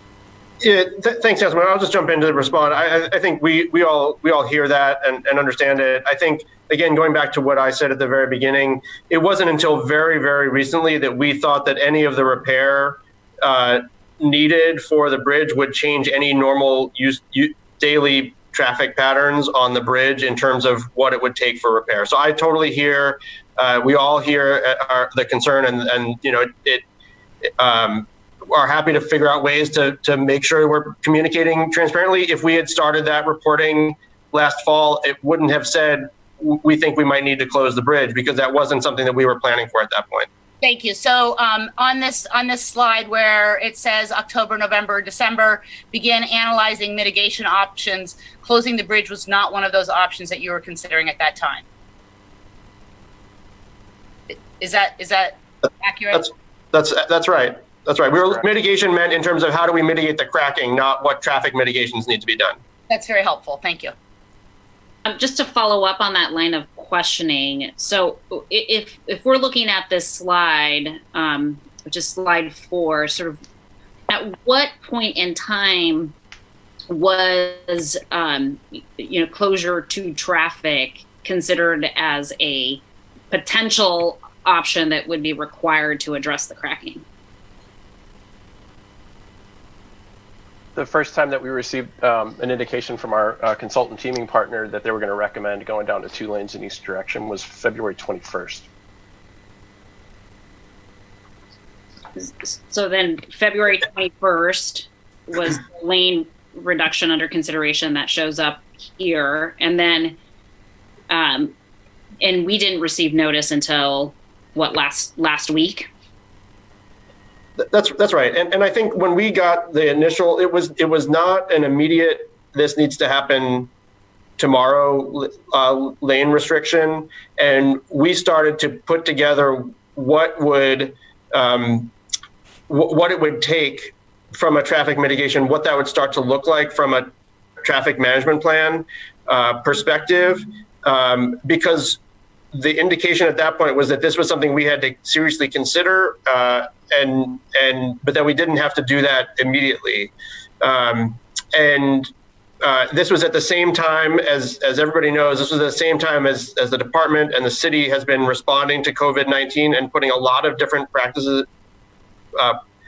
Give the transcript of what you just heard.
Yeah, th- thanks, Councilman. I'll just jump in to respond. I, I think we, we all we all hear that and, and understand it. I think again, going back to what I said at the very beginning, it wasn't until very very recently that we thought that any of the repair uh, needed for the bridge would change any normal use, use daily traffic patterns on the bridge in terms of what it would take for repair. So I totally hear, uh, we all hear our, the concern, and and you know it. Um, are happy to figure out ways to to make sure we're communicating transparently. If we had started that reporting last fall, it wouldn't have said we think we might need to close the bridge because that wasn't something that we were planning for at that point. Thank you. So um, on this on this slide where it says October, November, December, begin analyzing mitigation options. Closing the bridge was not one of those options that you were considering at that time. Is that is that accurate? That's that's that's right. That's right. We were mitigation meant in terms of how do we mitigate the cracking, not what traffic mitigations need to be done. That's very helpful. Thank you. Um, just to follow up on that line of questioning, so if if we're looking at this slide, um, which is slide four, sort of, at what point in time was um, you know closure to traffic considered as a potential option that would be required to address the cracking? the first time that we received um, an indication from our uh, consultant teaming partner that they were going to recommend going down to two lanes in each direction was February 21st. So then February 21st was lane reduction under consideration that shows up here. And then, um, and we didn't receive notice until what last last week? That's that's right, and and I think when we got the initial, it was it was not an immediate. This needs to happen tomorrow uh, lane restriction, and we started to put together what would um, w- what it would take from a traffic mitigation, what that would start to look like from a traffic management plan uh, perspective, um, because the indication at that point was that this was something we had to seriously consider, uh, and and but that we didn't have to do that immediately, um, and. Uh, this was at the same time as, as everybody knows, this was at the same time as, as the department and the city has been responding to COVID-19 and putting a lot of different practices, uh,